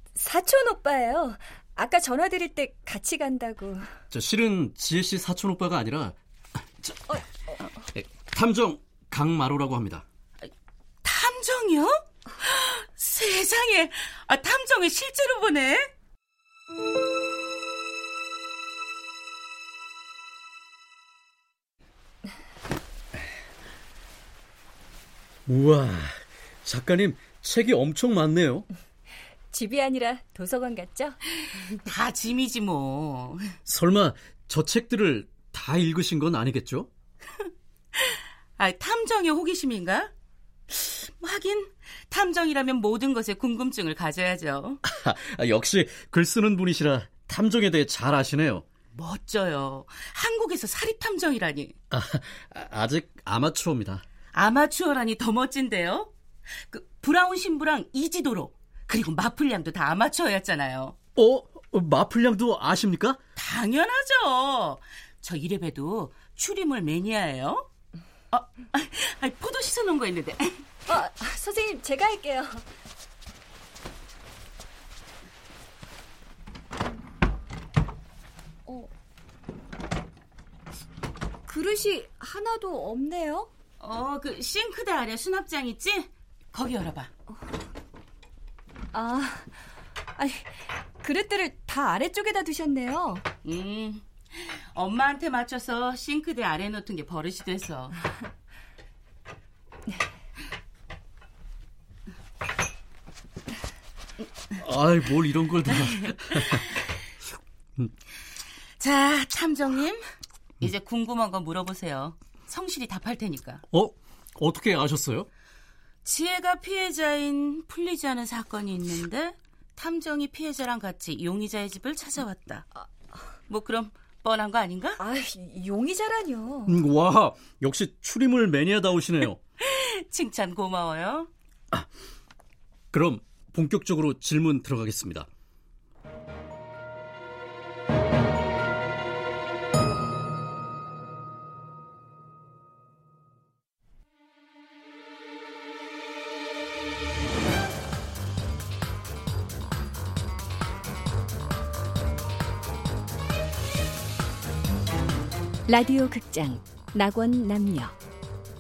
사촌 오빠예요. 아까 전화 드릴 때 같이 간다고. 저 실은 지혜 씨 사촌 오빠가 아니라 저, 예, 탐정 강마로라고 합니다. 탐정이요? 세상에, 아, 탐정을 실제로 보네? 우와 작가님 책이 엄청 많네요. 집이 아니라 도서관 갔죠? 어, 다 짐이지 뭐. 설마 저 책들을 다 읽으신 건 아니겠죠? 아, 탐정의 호기심인가? 뭐 하긴 탐정이라면 모든 것에 궁금증을 가져야죠. 아, 역시 글 쓰는 분이시라 탐정에 대해 잘 아시네요. 멋져요. 한국에서 사립탐정이라니. 아, 아직 아마추어입니다. 아마추어라니 더 멋진데요? 그 브라운 신부랑 이지도로 그리고 마플량도 다 아마추어였잖아요. 어? 마플량도 아십니까? 당연하죠. 저 이래봬도 추리물 매니아예요. 아, 아, 아, 포도 씻어놓은 거 있는데. 아, 선생님 제가 할게요. 어. 그릇이 하나도 없네요. 어, 그 싱크대 아래 수납장 있지? 거기 열어봐. 아, 아니 그릇들을 다 아래쪽에다 두셨네요. 음, 엄마한테 맞춰서 싱크대 아래 놓던 게 버릇이 돼서. 아이 뭘 이런 걸 다. 자, 탐정님. 이제 궁금한 거 물어보세요. 성실히 답할 테니까. 어? 어떻게 아셨어요? 지혜가 피해자인 풀리지 않은 사건이 있는데 탐정이 피해자랑 같이 용의자의 집을 찾아왔다. 뭐 그럼 뻔한 거 아닌가? 아, 용의자라뇨. 음, 와 역시 추리물 매니아다우시네요. 칭찬 고마워요. 그럼 본격적으로 질문 들어가겠습니다. 라디오 극장 낙원 남녀